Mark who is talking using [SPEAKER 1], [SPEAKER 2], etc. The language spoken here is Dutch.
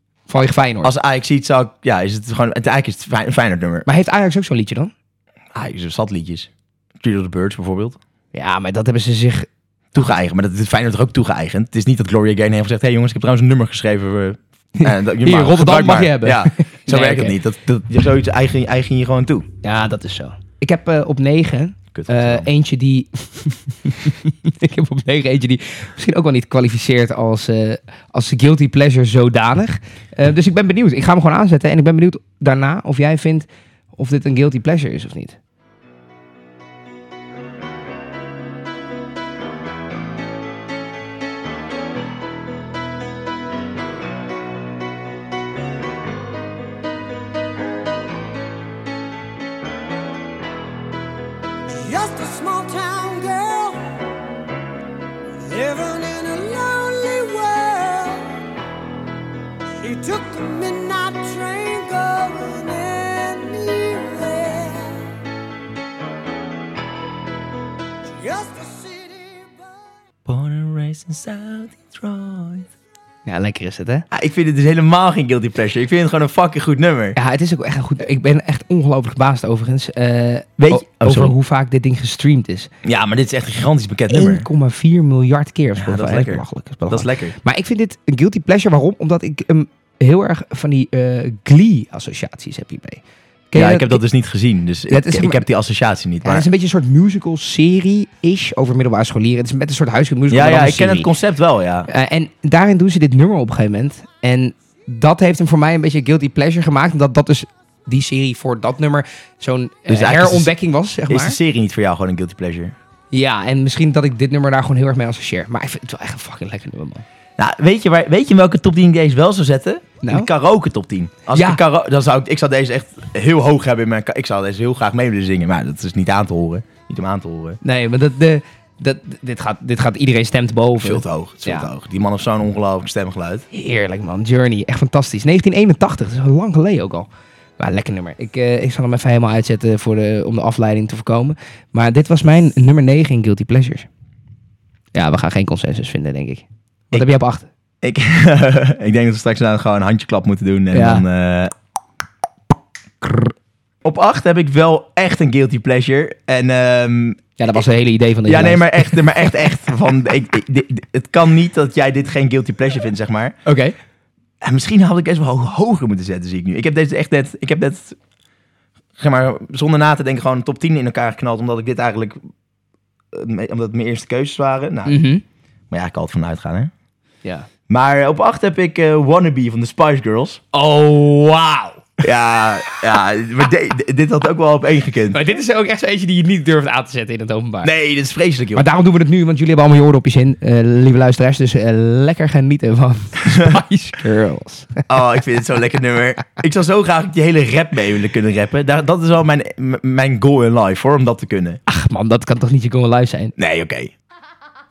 [SPEAKER 1] Van je Feyenoord.
[SPEAKER 2] als Ajax ziet, zou ik, ja, is het gewoon, het- eigenlijk is het fijn- een fijner nummer.
[SPEAKER 1] Maar heeft Ajax ook zo'n liedje dan?
[SPEAKER 2] Ajax heeft zat liedjes. Tree of the Birds bijvoorbeeld.
[SPEAKER 1] Ja, maar dat hebben ze zich...
[SPEAKER 2] Toegeëigend, maar dat is Feyenoord toch ook toegeëigend. Het is niet dat Gloria Gaynor heeft gezegd, hey jongens, ik heb trouwens een nummer geschreven. eh, eh, dat- je
[SPEAKER 1] Hier,
[SPEAKER 2] mag-
[SPEAKER 1] Rotterdam
[SPEAKER 2] gebruik
[SPEAKER 1] mag
[SPEAKER 2] maar."
[SPEAKER 1] je hebben.
[SPEAKER 2] Ja, zo
[SPEAKER 1] Nee,
[SPEAKER 2] werkt
[SPEAKER 1] oké.
[SPEAKER 2] het niet. Dat, dat, je zoiets eigen, eigen je gewoon toe.
[SPEAKER 1] Ja, dat is zo. Ik heb eh, op negen
[SPEAKER 2] Kut,
[SPEAKER 1] eh,
[SPEAKER 2] Rotterdam.
[SPEAKER 1] eentje die... ik heb op negen eentje die misschien ook wel niet kwalificeert als, eh, als Guilty Pleasure zodanig. Eh, dus ik ben benieuwd. Ik ga hem gewoon aanzetten. En ik ben benieuwd daarna of jij vindt of dit een Guilty Pleasure is of niet.
[SPEAKER 3] Just a small town girl living in a lonely world. She took the midnight train going anywhere. Just a city boy.
[SPEAKER 2] Born and raised in South Detroit.
[SPEAKER 1] Ja, lekker is het, hè?
[SPEAKER 2] Ah, ik vind het dus helemaal geen guilty pleasure. Ik vind het gewoon een fucking goed nummer.
[SPEAKER 1] Ja, het is ook echt een goed. Ik ben echt ongelooflijk verbaasd overigens. eh,
[SPEAKER 2] je-
[SPEAKER 1] o-
[SPEAKER 2] oh,
[SPEAKER 1] over
[SPEAKER 2] sorry.
[SPEAKER 1] hoe vaak dit ding gestreamd is. 1,4
[SPEAKER 2] Ja, maar dit is echt een gigantisch bekend nummer.
[SPEAKER 1] miljard keer. op Spotify.
[SPEAKER 2] dat is
[SPEAKER 1] Echt
[SPEAKER 2] lekker.
[SPEAKER 1] belachelijk, echt
[SPEAKER 2] Dat is
[SPEAKER 1] belachelijk.
[SPEAKER 2] lekker.
[SPEAKER 1] Maar ik vind dit een guilty pleasure. Waarom? Omdat ik hem heel erg van die eh, Glee-associaties heb hierbij. Ken je
[SPEAKER 2] Ja, ik heb dat dus niet gezien. Dus
[SPEAKER 1] het
[SPEAKER 2] ik,
[SPEAKER 1] is-
[SPEAKER 2] ik heb die associatie niet.
[SPEAKER 1] Ja, het
[SPEAKER 2] Maar...
[SPEAKER 1] is een beetje een soort musical-serie-ish over middelbare scholieren. Het is met een soort huiselijk musical.
[SPEAKER 2] Ja,
[SPEAKER 1] maar
[SPEAKER 2] ja,
[SPEAKER 1] dan
[SPEAKER 2] ik
[SPEAKER 1] een
[SPEAKER 2] ken het
[SPEAKER 1] serie.
[SPEAKER 2] concept wel, ja.
[SPEAKER 1] Eh, en daarin doen ze dit nummer op een gegeven moment. En dat heeft hem voor mij een beetje guilty pleasure gemaakt. Omdat dat dus die serie voor dat nummer zo'n eh,
[SPEAKER 2] Dus eigenlijk is het-
[SPEAKER 1] herontdekking was, zeg
[SPEAKER 2] Is de
[SPEAKER 1] maar.
[SPEAKER 2] serie niet voor jou gewoon een guilty pleasure?
[SPEAKER 1] Ja, en misschien dat ik dit nummer daar gewoon heel erg mee associeer. Maar ik vind het wel echt een fucking lekker nummer, man.
[SPEAKER 2] Nou, weet je, waar, weet je in welke top 10 ik deze wel zou zetten?
[SPEAKER 1] Nou?
[SPEAKER 2] Een karaoke top 10. Als
[SPEAKER 1] Ja.
[SPEAKER 2] ik, een kara- dan zou ik, ik zou deze echt heel hoog hebben in mijn... ka- Ik zou deze heel graag mee willen zingen, maar dat is niet aan te horen. Niet om aan te horen.
[SPEAKER 1] Nee, maar dat, de, dat, dit, gaat, dit gaat iedereen stemt boven.
[SPEAKER 2] Veel te hoog, het is veel
[SPEAKER 1] Ja.
[SPEAKER 2] te hoog. Die man heeft zo'n ongelooflijk stemgeluid.
[SPEAKER 1] Heerlijk, man. Journey, echt fantastisch. 1981, dat is al lang geleden ook al. Maar lekker nummer. Ik, eh, ik zal hem even helemaal uitzetten voor de, om de afleiding te voorkomen. Maar dit was mijn nummer 9 in Guilty Pleasures. Ja, we gaan geen consensus vinden, denk ik. Wat heb
[SPEAKER 2] Ik-
[SPEAKER 1] je op 8?
[SPEAKER 2] Ik, ik denk dat we straks nou gewoon een handjeklap moeten doen. En
[SPEAKER 1] Ja.
[SPEAKER 2] dan, eh, krrr. op 8 heb ik wel echt een guilty pleasure. En ehm,
[SPEAKER 1] Ja, dat was het hele idee van deze
[SPEAKER 2] ja, nee,
[SPEAKER 1] lijst.
[SPEAKER 2] maar echt, nee, maar echt, echt. Van, ik, ik- dit- dit- het kan niet dat jij dit geen guilty pleasure vindt, zeg maar.
[SPEAKER 1] Oké.
[SPEAKER 2] En misschien had ik deze wel ho- hoger moeten zetten, zie ik nu. Ik heb deze echt net, ik heb net, zeg maar, zonder na te denken gewoon een top 10 in elkaar geknald. Omdat ik dit eigenlijk, eh, me- omdat het mijn eerste keuzes waren. Nou,
[SPEAKER 1] Mhm.
[SPEAKER 2] maar ja, ik kan altijd vanuit gaan, hè.
[SPEAKER 1] Ja.
[SPEAKER 2] Maar op 8 heb ik eh, Wannabe van de Spice Girls.
[SPEAKER 1] Oh, wauw.
[SPEAKER 2] Ja, ja maar de- de- dit had ook wel op één gekund.
[SPEAKER 1] Maar dit is ook echt zo eentje die je niet durft aan te zetten in het openbaar.
[SPEAKER 2] Nee, dit is vreselijk, joh.
[SPEAKER 1] Maar daarom doen we het nu, want jullie hebben allemaal je oordopjes in, eh, lieve luisteraars. Dus eh, lekker genieten van Spice Girls.
[SPEAKER 2] Oh, ik vind het zo'n lekker nummer. Ik zou zo graag die hele rap mee willen kunnen rappen. Daar, dat is wel mijn, m- mijn goal in life, hoor, om dat te kunnen.
[SPEAKER 1] Ach man, dat kan toch niet je live zijn?
[SPEAKER 2] Nee, oké.
[SPEAKER 4] Yo, I'll